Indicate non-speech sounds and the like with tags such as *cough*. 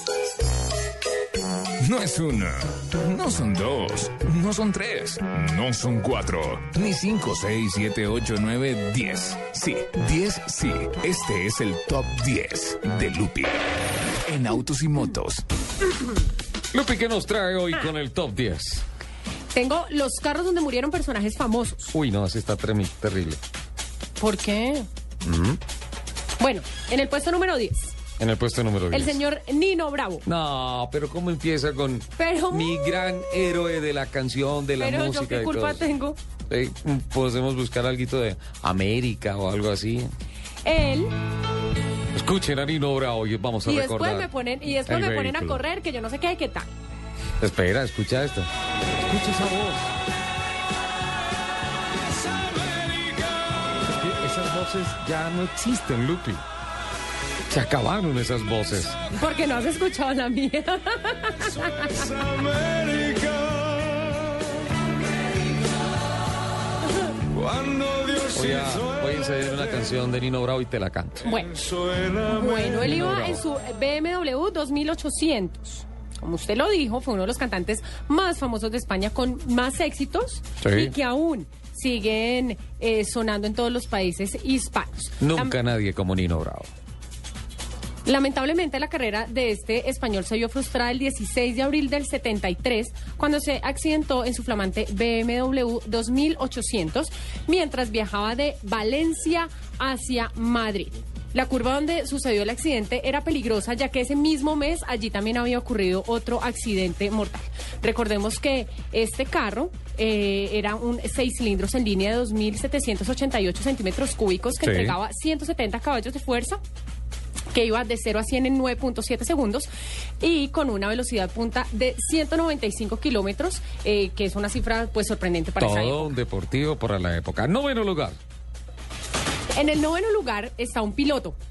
No es una, no son dos, no son tres, no son cuatro, ni cinco, seis, siete, ocho, nueve, diez. Sí, diez, sí. Este es el top 10 de Lupi en autos y motos. Lupi, ¿qué nos trae hoy con el top 10? Tengo los carros donde murieron personajes famosos. Uy, no, así está tremi- terrible. ¿Por qué? Bueno, en el puesto número 10, En el puesto número 10. el señor Nino Bravo. No, pero ¿cómo empieza con Pero- mi gran héroe de la canción, de la Pero música? yo qué y culpa todo? tengo. Eh, podemos buscar algo de América o algo así. Él, Mm, Escuchen a Nino Bravo y vamos a y recordar. después me ponen, y después el me ponen a vehículo. correr, que yo no sé qué, qué tal. Espera, escucha esto. Escucha esa voz. Es que Esas voces ya no existen, Lupi. Se acabaron esas voces. Porque no has escuchado la mía. *laughs* Voy a, voy a ensayar una canción de Nino Bravo y te la canto. Bueno, bueno él Nino iba Bravo. en su BMW 2800. Como usted lo dijo, fue uno de los cantantes más famosos de España con más éxitos Sí. y que aún siguen eh, sonando en todos los países hispanos. Nunca Lam- nadie como Nino Bravo. Lamentablemente la carrera de este español se vio frustrada el 16 de abril del 73 cuando se accidentó en su flamante BMW 2800 mientras viajaba de Valencia hacia Madrid. La curva donde sucedió el accidente era peligrosa ya que ese mismo mes allí también había ocurrido otro accidente mortal. Recordemos que este carro eh, era un 6 cilindros en línea de 2.788 centímetros cúbicos que Sí. entregaba 170 caballos de fuerza que iba de 0 a 100 en 9.7 segundos y con una velocidad punta de 195 kilómetros, eh, que es una cifra pues sorprendente para esa Todo época. un deportivo para la época. Noveno lugar. En el noveno lugar está un piloto.